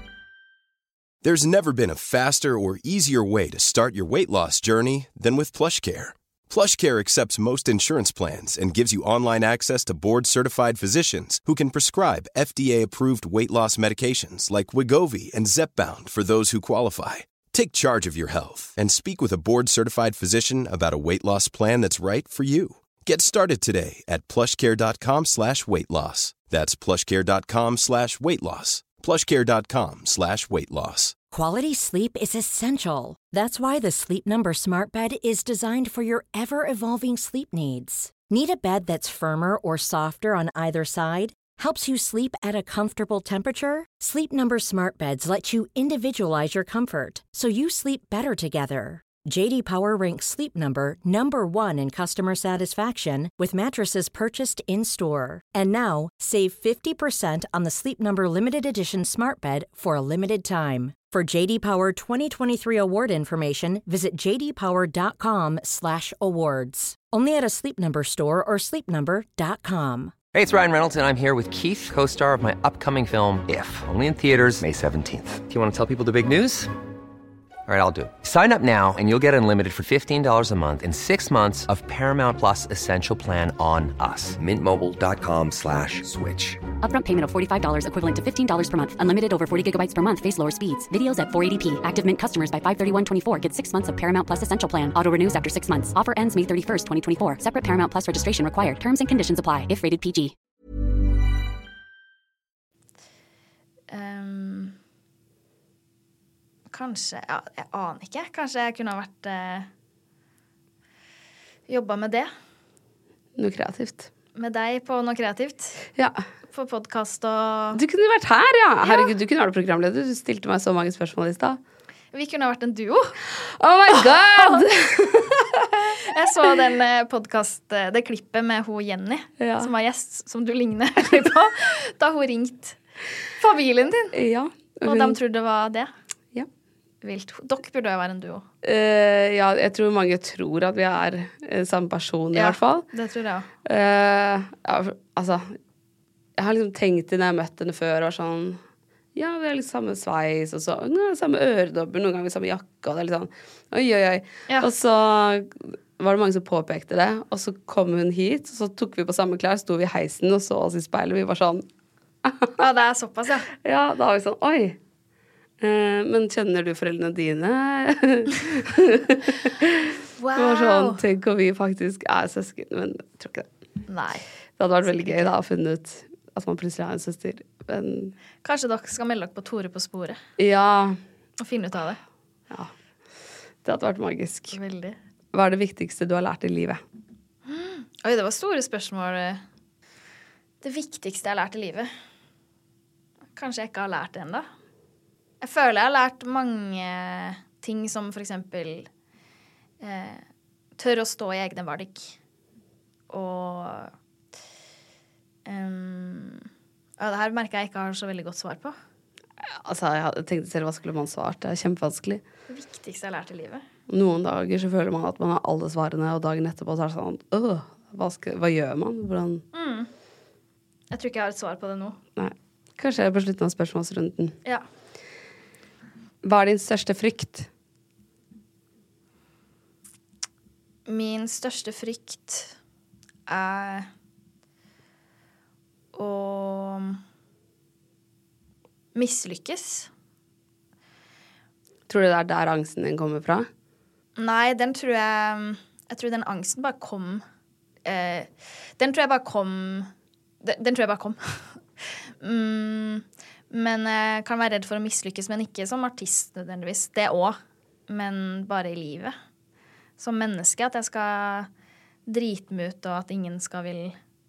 There's never been a faster or easier way to start your weight loss journey than with PlushCare. PlushCare accepts most insurance plans and gives you online access to board-certified physicians who can prescribe FDA-approved weight loss medications like Wigovi and Zepbound for those who qualify. Take charge of your health and speak with a board-certified physician about a weight loss plan that's right for you. Get started today at plushcare.com slash weight loss. That's plushcare.com slash weight loss. Plushcare.com slash weight loss. Quality sleep is essential. That's why the Sleep Number Smart Bed is designed for your ever evolving sleep needs. Need a bed that's firmer or softer on either side? Helps you sleep at a comfortable temperature? Sleep Number Smart Beds let you individualize your comfort so you sleep better together. JD Power ranks Sleep Number number 1 in customer satisfaction with mattresses purchased in-store. And now, save 50% on the Sleep Number limited edition Smart Bed for a limited time. For JD Power 2023 award information, visit jdpower.com/awards. Only at a Sleep Number store or sleepnumber.com. Hey, it's Ryan Reynolds, and I'm here with Keith, co star of my upcoming film, If, only in theaters, May 17th. Do you want to tell people the big news? All right, I'll do. it. Sign up now and you'll get unlimited for $15 a month in six months of Paramount Plus Essential Plan on us. Mintmobile.com slash switch. Upfront payment of $45 equivalent to $15 per month. Unlimited over 40 gigabytes per month. Face lower speeds. Videos at 480p. Active Mint customers by 531.24 get six months of Paramount Plus Essential Plan. Auto renews after six months. Offer ends May 31st, 2024. Separate Paramount Plus registration required. Terms and conditions apply if rated PG. ehm, Kanskje ja, Jeg aner ikke. Kanskje jeg kunne ha vært eh, Jobba med det. Noe kreativt. Med deg på noe kreativt. Ja. På podkast og Du kunne vært her, ja! Herregud, du kunne vært programleder. Du stilte meg så mange spørsmål i stad. Vi kunne ha vært en duo. Oh my god! Jeg så den eh, podcast, eh, det klippet med hun Jenny, Ja. som var gjest, som du ligner veldig på, da hun ringte familien din. ja. Og hun- de trodde det var det. Ja. Vilt. Dere burde jo være en duo. Eh, ja, jeg tror mange tror at vi er eh, samme person, i Ja, hvert fall. Det tror jeg òg. Eh, ja, for- altså Jeg har liksom tenkt det når jeg har møtt henne før, og vært sånn Ja, vi har litt samme sveis, og så ja, samme øredobber, noen ganger samme jakke, og det er litt sånn Oi, oi, oi. Ja. Og så var det mange som påpekte det, og så kom hun hit, og så tok vi på samme klær, sto vi i heisen og så oss i speilet, vi var sånn Ja, det er såpass, ja. Ja, da var vi sånn Oi. Eh, men kjenner du foreldrene dine? Det var sånn, Wow. Tenk om vi faktisk er søsken, men jeg tror ikke det. Nei. Det hadde vært veldig gøy da å finne ut at man plutselig er en søster. Men Kanskje dere skal melde dere på Tore på sporet ja, og finne ut av det. det hadde vært magisk. Veldig. Hva er det viktigste du har lært i livet? Oi, det var store spørsmål. Det viktigste jeg har lært i livet. Kanskje jeg ikke har lært det ennå. Jeg føler jeg har lært mange ting som for eksempel eh, tør å stå i egne valg. Og em, ja, Det her merker jeg ikke har så veldig godt svar på. Altså, jeg hadde- tenkte selv, hva skulle man svart? Det er kjempevanskelig. Det viktigste jeg har lært i livet. Noen dager så føler man at man har alle svarene, og dagen etterpå så er det sånn Åh, hva, skal, hva gjør man? Hvordan Jeg tror ikke jeg har et svar på det nå. Nei. Kanskje på slutten av spørsmålsrunden. Ja. Hva er din største frykt? Min største frykt er å mislykkes. Tror du det er der angsten din kommer fra? Nei, den tror jeg Jeg tror den angsten bare kom eh, Den tror jeg bare kom Den, den tror jeg bare kom. mm, men eh, kan være redd for å mislykkes, men ikke som artist nødvendigvis. Det òg. Men bare i livet. Som menneske. At jeg skal drite meg ut, og at ingen skal vil